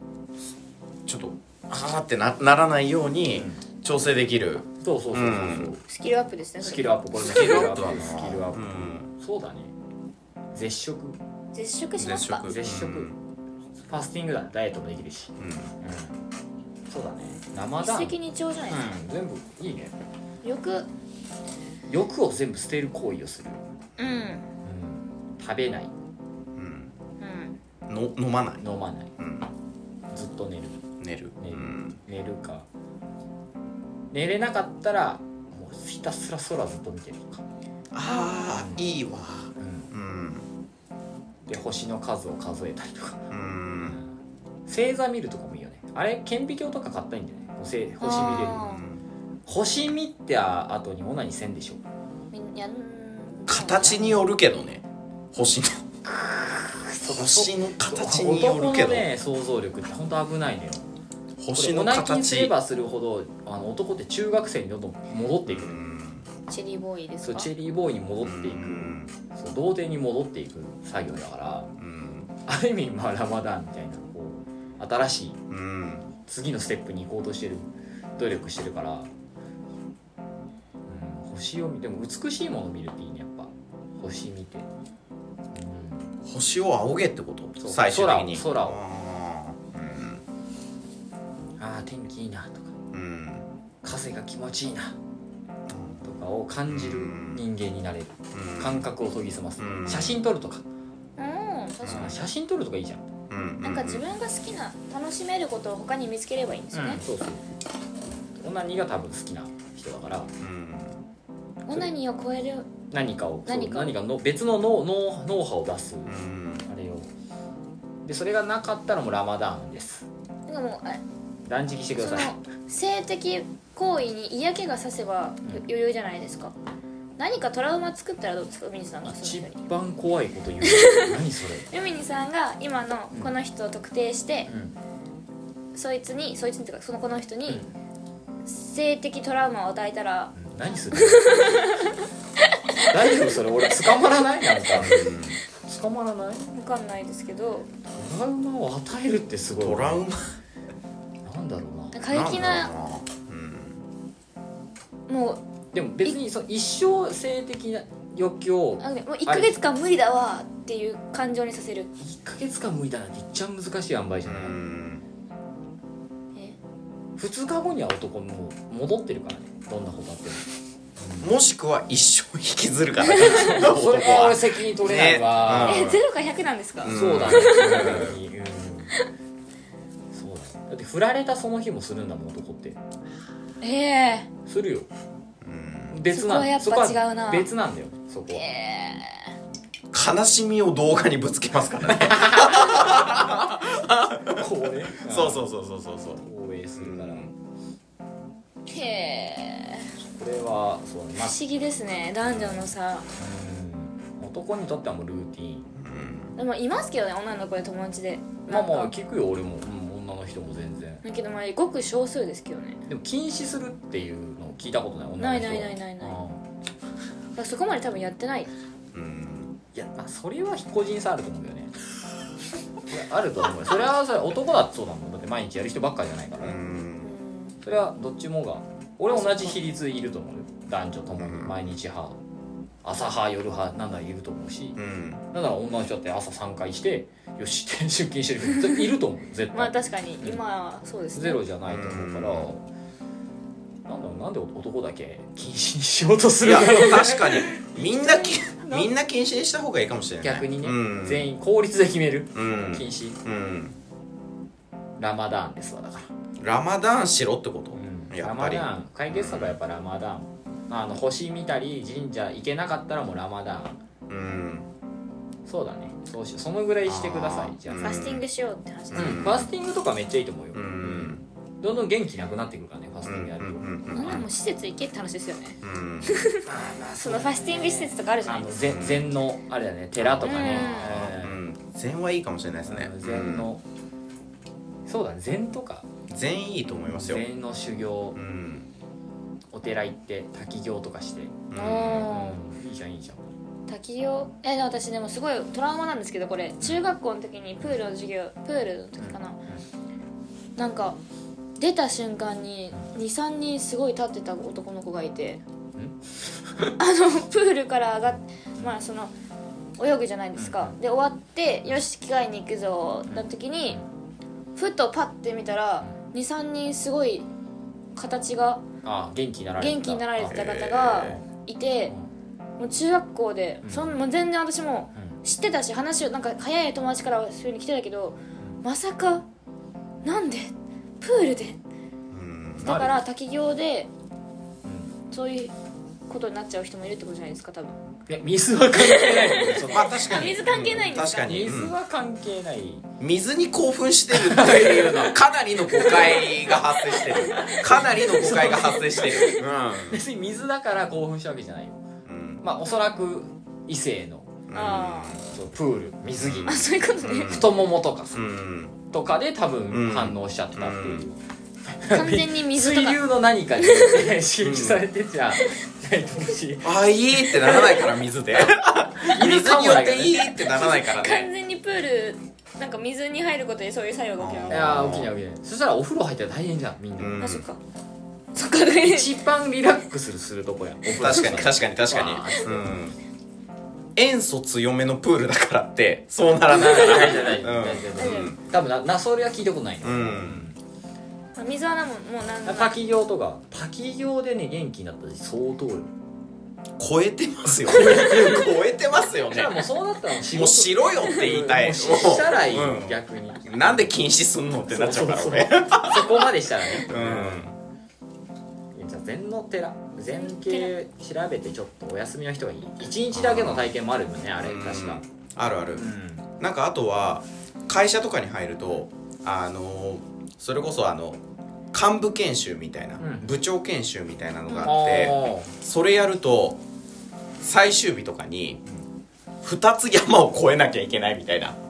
ちょっとあーってなならないように調整できる、そうそうそうそうそう、うんスキルアップですねそれスキルアップこれもスキルアップスキルアッうプんそうだね絶食絶食しますか食絶食うんファスティングだダイエットもできるし、うんうん、そうだね生だ一石二鳥じゃないですか、うん全部いいねよく欲を全部捨てる行為をする、うん食べないうんうんの飲まない、飲まないうん、ずっと寝る寝る、寝うるん、寝るか寝れなかったらもうひたすら空ずっと見てるか、ああいいわうん、うんで星の数を数えたりとか、うん星座見るとかもいいよねあれ顕微鏡とか買ったらいいんじゃないもう星星見れるあ星見てあ後にオナニーせんでしょみんやん形によるけどね星の星の形によるけ男のどね想像力って本当危ないのよ星これのオナキにすれ形ばするほどあの男って中学生にどんどん戻っていくうのよんチェリーボーイですそうかチェリーボーイに戻っていく、うんそう童貞に戻っていく作業だからうんある意味まあラマダンみたいなこう新しいうん次のステップに行こうとしてる努力してるから、うん、星を見ても美しいものを見るっていいねやっぱ星見て、うん星を仰げってことそう最終的に空を空をあああ天気いいなとかーうん風が気持ちいいなとかを感じる人間になれるうん感覚を研ぎ澄ますうん写真撮るとかうん確かにあ写真撮るとかいいじゃん、うんなんか自分が好きな楽しめることを他に見つければいいんですよね、そうそうオナニーが多分好きな人だからうんオナニーを超える何かをそう何かを何かの別の脳脳脳波を出すうんあれをでそれがなかったらもうラマダーンですなんかもうあ断食してくだそさいの性的行為に嫌気がさせばうん余裕じゃないですか何かトラウマ作ったらどうですか海にさんがそ一の人に番怖いこと 言う何それ海にさんが今のうんこの人を特定してう、んそいつにそいつにというかそのこの人に性的トラウマを与えたらうん何する大丈夫それ俺捕まらないなんか捕まらない分かんないですけどトラウマを与えるってすごいトラウマなんだろうな過激ななんだろうなうんもうでも別にそう一生性的な欲求をあもう1ヶ月間無理だわっていう感情にさせる1ヶ月間無理だなんていっちゃ難しい塩梅じゃない、うんえ2日後には男もう戻ってるからねどんなことあ ってももしくは一生引きずるからねそ 男れは俺は責任取れないわ、ねえゼロか100なんですか、うんそうだね、うん、そうだねだって振られたその日もするんだもん男ってえするようん別なんだよそこはやっぱ違うなそこは別なんだよそこえは、え悲しみを動画にぶつけますからねこうね そううそうそうそうそうそう応援するから、うんえへえこれはそうね不まあ思議ですね男女のさうん男にとってはもうルーティンうんでもいますけどね女の子で友達でまあまなあんか聞くよ俺も、うん女の人も全然だけどまあごく少数ですけどねでも禁止するっていうのを聞いたことない女なのい人ないないないなういんだからそこまで多分やってないうんいやまあそれは個人差あると思うよねいやあると思うよそれはそれ男だってそうだもんだって毎日やる人ばっかじゃないからうね、うんんそれはどっちもが俺同じ比率いると思うよ男女ともにうん毎日派朝派夜派なんだらいると思うしうんなんなら女の人だって朝3回してよしって出勤してる人いると思う絶対、まあ確かに今はそうですねゼロじゃないと思うから、うなんだろうなんで男だけ禁止にしようとすいるやんだろう確かにみんなきみ んな禁止にした方がいいかもしれない逆にね、うん、全員効率で決める、うん禁止うんラマダーンですわだから、ラマダーンしろってこと、やラっぱマりダーン解決策はやっぱラマダーン、あの星見たり神社行けなかったらもうラマダーンうんそうだねそうしそのぐらいしてくださあいーじゃあ、ううんんファスティングしようって話です、うんファスティングとかめっちゃいいと思うよ、うんどんどん元気なくなってくるからねファスうティングやると、んなんならもう施設行けって話ですよねうんそのファスティング施設とかあるじゃなあいのですか禅禅のあれだね寺とかね、ううんん全はいいかもしれないですね禅の、そうだね禅とか全いいと思いますよ禅の修行うんお寺行って滝行とかして、うんおうんいいじゃんいいじゃん滝行えで私でもすごいトラウマなんですけどこれ中学校の時にプールの授業プールの時かな、なんか出た瞬間に23人すごい立ってた男の子がいてあのプールから上がっまあその泳ぐじゃないですか、で終わってよし着替えに行くぞだった時にふとパッて見たら23人すごい形があ元気になられてた元気になられてたあ方がへいうんてもう中学校でうんそんもう全然私もうん知ってたし話をなんか早い友達からはそういうふうに来てたけどまさかなんでプールでうんだかなら滝行でうんそういうことになっちゃう人もいるってことじゃないですか多分いや水は関係ないよそのまあ確かあに水関係ないんです確かか に水は関係ない、水に興奮してるっていうの はかなりの誤解が発生してるかなりの誤解が発生してる別に水だから興奮したわけじゃないようん、うんまあおそらく異性のあそうプール水着あ そういうことね、うん太ももとかさ、うんとかで多う分ん反応しちゃったっていう、う完全に水と水か流の何かによって 刺激されてじゃないと思うしあいいってならないから水で犬 水かにもよだっけてどねいいってならないからね完全にプールなんか水に入ることでそういう作用が起きるいのやー起きない起きないそしたらお風呂入ったら大変じゃんみんな、うんあそっかそっかね 一番リラックスするとこやんお風呂確か に確かに確かにわーうん塩素強めのプールだからってそうならないか大丈夫大丈夫う大丈んら夫多分ななそれは聞いたことないな、うん、水はなももうなんだ滝行とか滝行でね元気になったし相当よ超えてますよ超えてますよじねゃあもうそうなったらもう仕事もうしろよって言いたいもうししたらいい、うん逆になんで禁止すんのってなっちゃうからそうそう俺そうそこまでしたらねうんいやじゃあ禅の寺禅系調べてちょっとお休みの人がいい一日だけの体験もあるよねあれ確かあるあるうんなんかあとは会社とかに入るとあのそれこそあの幹部研修みたいな、うん部長研修みたいなのがあって、あそれやると最終日とかに2つ山を越えなきゃいけないみたいなー